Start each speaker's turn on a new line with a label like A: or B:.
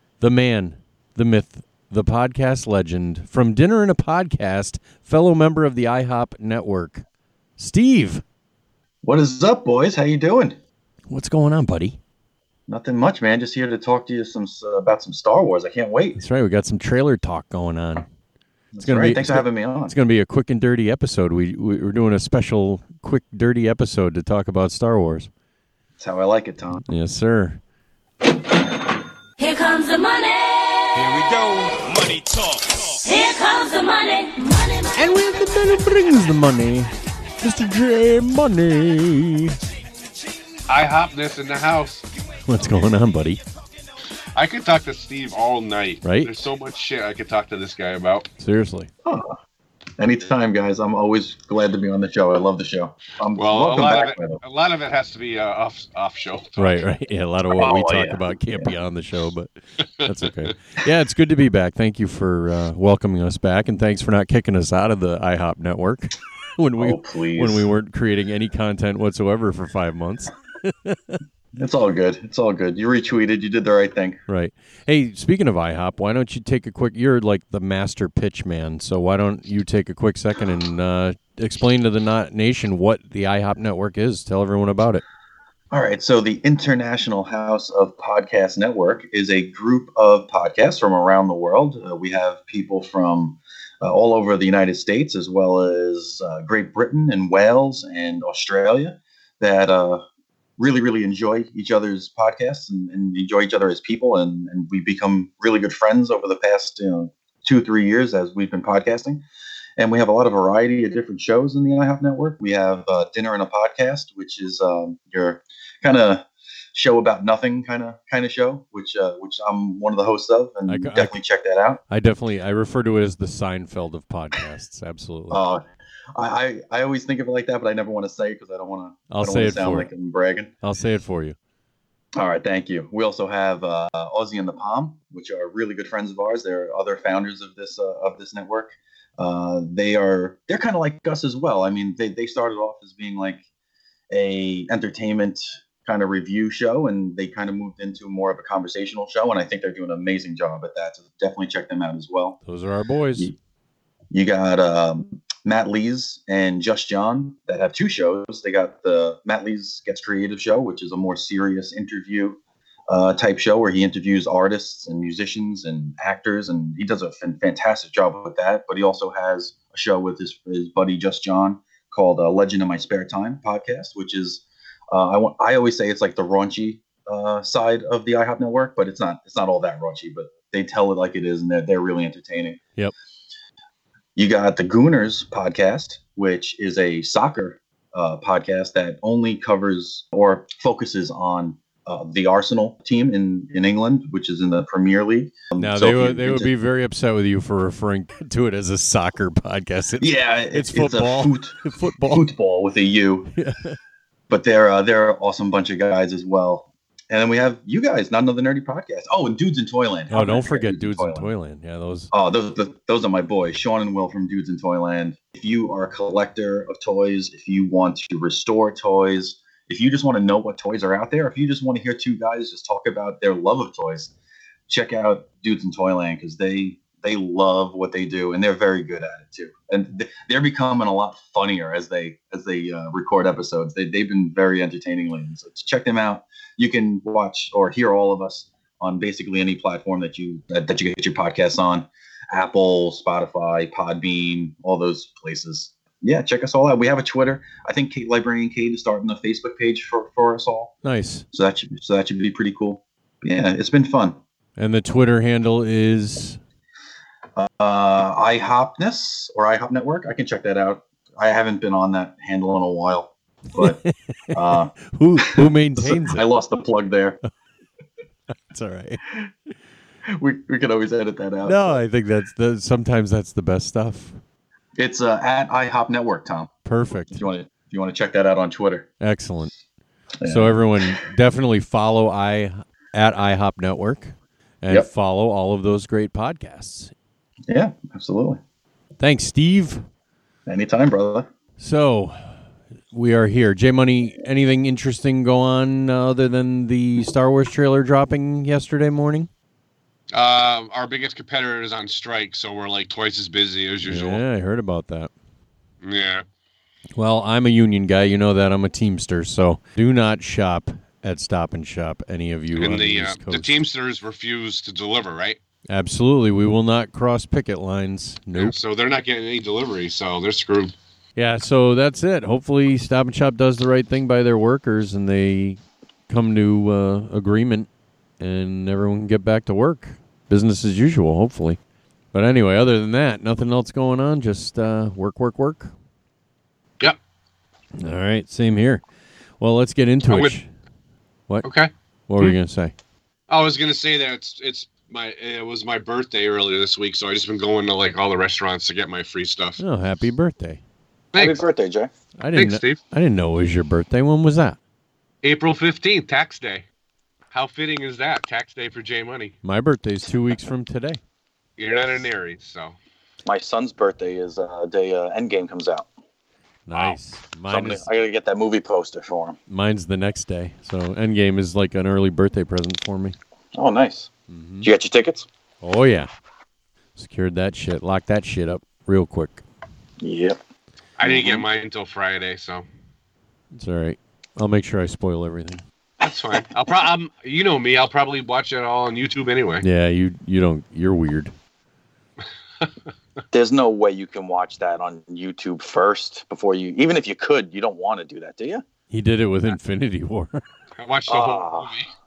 A: the man, the myth, the podcast legend, from Dinner and a Podcast, fellow member of the IHOP network. Steve,
B: What is up, boys? How you doing?
A: what's going on, buddy?
B: Nothing much, man. Just here to talk to you some uh, about some Star Wars. I can't wait.
A: That's right. We got some trailer talk going on. It's
B: All
A: gonna
B: right,
A: be
B: thanks for having me on.
A: it's gonna be a quick and dirty episode. We we- we're doing a special quick dirty episode to talk about Star Wars.
B: That's how I like it, Tom.
A: Yes, sir.
C: Here comes the money. Here we go. Money talk. Here comes the money. Money, money.
A: And with the money brings the money, Mr. J Money.
D: I hop this in the house.
A: What's going on, buddy?
D: I could talk to Steve all night.
A: Right.
D: There's so much shit I could talk to this guy about.
A: Seriously,
B: Anytime, guys. I'm always glad to be on the show. I love the show. I'm
D: Well,
B: welcome
D: a lot
B: back. by
D: of
B: the
D: it,
B: way.
D: a lot of it has to be uh, off off show.
A: right, right. Yeah, a lot of what we
B: Oh,
A: talk
B: yeah.
A: about can't be on the show, but that's okay. yeah, it's good to be back. Thank you for uh, welcoming us back, and thanks for not kicking us out of the IHOP network when we
B: oh, please.
A: when we weren't creating any content whatsoever for five months.
B: It's all good. It's all good. You retweeted. You did the right thing.
A: Right. Hey, speaking of IHOP, why don't you take a quick? You're like the master pitch man, so why don't you take a quick second and uh, explain to the not nation what the IHOP network is? Tell everyone about it.
B: All right. So, the International House of Podcast Network is a group of podcasts from around the world. Uh, we have people from uh, all over the United States, as well as uh, Great Britain and Wales and Australia, that uh, really, really enjoy each other's podcasts and, and enjoy each other as people. And, and we've become really good friends over the past you know, two, three years as we've been podcasting. And we have a lot of variety of different shows in the IHOP network. We have uh, Dinner and a Podcast, which is um, your kind of show about nothing kind of kind of show, which uh, which I'm one of the hosts of, and
A: I
B: you
A: ca- I
B: definitely check that out.
A: I definitely I refer to it as the Seinfeld of podcasts. Absolutely.
B: Uh, I, I I always think of it like that, but I never want to say it because I don't want to.
A: I'll
B: I don't
A: say
B: wanna
A: it
B: sound
A: for
B: like I'm bragging.
A: I'll say it for you.
B: All right, thank you. We also have uh, Aussie and the Palm, which are really good friends of ours. They're other founders of this uh, of this network. uh, they are they're kind of like us as well. I mean, they they started off as being like a entertainment kind of review show, and they kind of moved into more of a conversational show, and I think they're doing an amazing job at that. So definitely check them out as well.
A: Those are our boys.
B: Ye- You got um, Matt Lees and Just John that have two shows. They got the Matt Lees Gets Creative show, which is a more serious interview uh, type show where he interviews artists and musicians and actors, and he does a fan- fantastic job with that. But he also has a show with his, his buddy Just John called uh, Legend of My Spare Time podcast, which is uh, I want I always say it's like the raunchy uh, side of the IHOP network, but it's not it's not all that raunchy, but they tell it like it is, and they're, they're really entertaining.
A: Yep.
B: You got the Gooners podcast, which is a soccer uh, podcast that only covers or focuses on uh, the Arsenal team in, in England, which is in the Premier League. Um,
A: Now
B: so
A: they
B: if
A: would
B: you're
A: they would
B: into-
A: be very upset with you for referring to it as a soccer podcast. It's
B: yeah,
A: it's
B: a
A: football.
B: foot-
A: football. Oh,
B: football with a U. but they're uh, they're an awesome bunch of guys as well. And then we have you guys, not another nerdy podcast. Oh, and dudes in Toyland. How
A: Oh,
B: could I
A: don't forget dudes in
B: Toyland?
A: Toyland. Yeah, those.
B: Oh, those th- those are my boys, Sean and Will from Dudes in Toyland. If you are a collector of toys, if you want to restore toys, if you just want to know what toys are out there, if you just want to hear two guys just talk about their love of toys, check out Dudes in Toyland because they they love what they do and they're very good at it too. And th- they're becoming a lot funnier as they as they uh, record episodes. They they've been very entertaining lately. So check them out. You can watch or hear all of us on basically any platform that you that, that you get your podcasts on. Apple, Spotify, Podbean, all those places. Yeah, check us all out. We have a Twitter. I think Kate Librarian Kate is starting a Facebook page for, for us all.
A: Nice.
B: So that should so that should be pretty cool. Yeah, it's been fun.
A: And the Twitter handle is
B: Uh iHopness or iHop Network. I can check that out. I haven't been on that handle in a while. But uh,
A: who who maintains
B: I
A: it.
B: lost the plug there.
A: It's all right.
B: We, we can always edit that out.
A: No, I think that's the sometimes that's the best stuff.
B: It's uh, at iHop Network, Tom. If
A: Perfect.
B: you want to if you want to check that out on Twitter.
A: Excellent.
B: Yeah.
A: So everyone definitely follow I at IHOP Network and
B: Yep.
A: follow all of those great podcasts.
B: Yeah, absolutely.
A: Thanks, Steve.
B: Anytime, brother.
A: So we are here. J Money, anything interesting go on uh, other than the Star Wars trailer dropping yesterday morning?
D: Um, our biggest competitor is on strike, so we're like twice as busy as usual. Yeah.
A: Yeah, I heard about that. Well, I'm a union guy. You know that. I'm a Teamster. So do not shop at Stop and Shop, any of you. on
D: And the
A: the,
D: uh,
A: East
D: the
A: Coast.
D: Teamsters refuse to deliver, right?
A: Absolutely. We will not cross picket lines. Nope.
D: So they're not getting any delivery, so they're screwed.
A: Yeah, so that's it. Hopefully, Stop and Shop does the right thing by their workers and they come to uh, agreement and everyone can get back to work. Business as usual, hopefully. But anyway, other than that, nothing else going on. Just uh, work, work, work.
D: Yep.
A: All right, same here. Well, let's get into
D: I'm
A: it.
D: with- Hmm? Okay.
A: What were you going to say?
D: I was gonna say that it's it's my it was my birthday earlier this week, so I just been going to like all the restaurants to get my free stuff.
A: Oh, happy birthday.
D: Thanks,
B: Happy birthday, Jay.
A: I didn't kn-
D: thanks, Steve.
A: I didn't know it was your birthday. When was that?
D: April fifteenth, tax day. How fitting is that? Tax day for J Money.
A: My birthday's two weeks from today.
D: You're not an Aries, so
B: My son's birthday is uh, day uh, Endgame comes out.
A: Nice.
B: So I'm
A: Mine
B: gonna-
A: is,
B: I gotta get that movie poster for him.
A: mine's the next day. So Endgame is like an early birthday present for me.
B: Oh, nice.
A: Mm-hmm.
B: Did you get your tickets?
A: Oh yeah. Secured that shit. Locked that shit up real quick.
B: Yep.
D: I didn't get mine until Friday, so
A: It's all right. I'll make sure I spoil everything.
D: that's fine. I'll pro- I'm, you know me, I'll probably watch it all on YouTube anyway.
A: Yeah, you you don't you're weird.
B: There's no way you can watch that on YouTube first before you. Even if you could, you don't want to do that, do you?
A: He did it with Infinity War.
D: I watched the whole
B: Ah.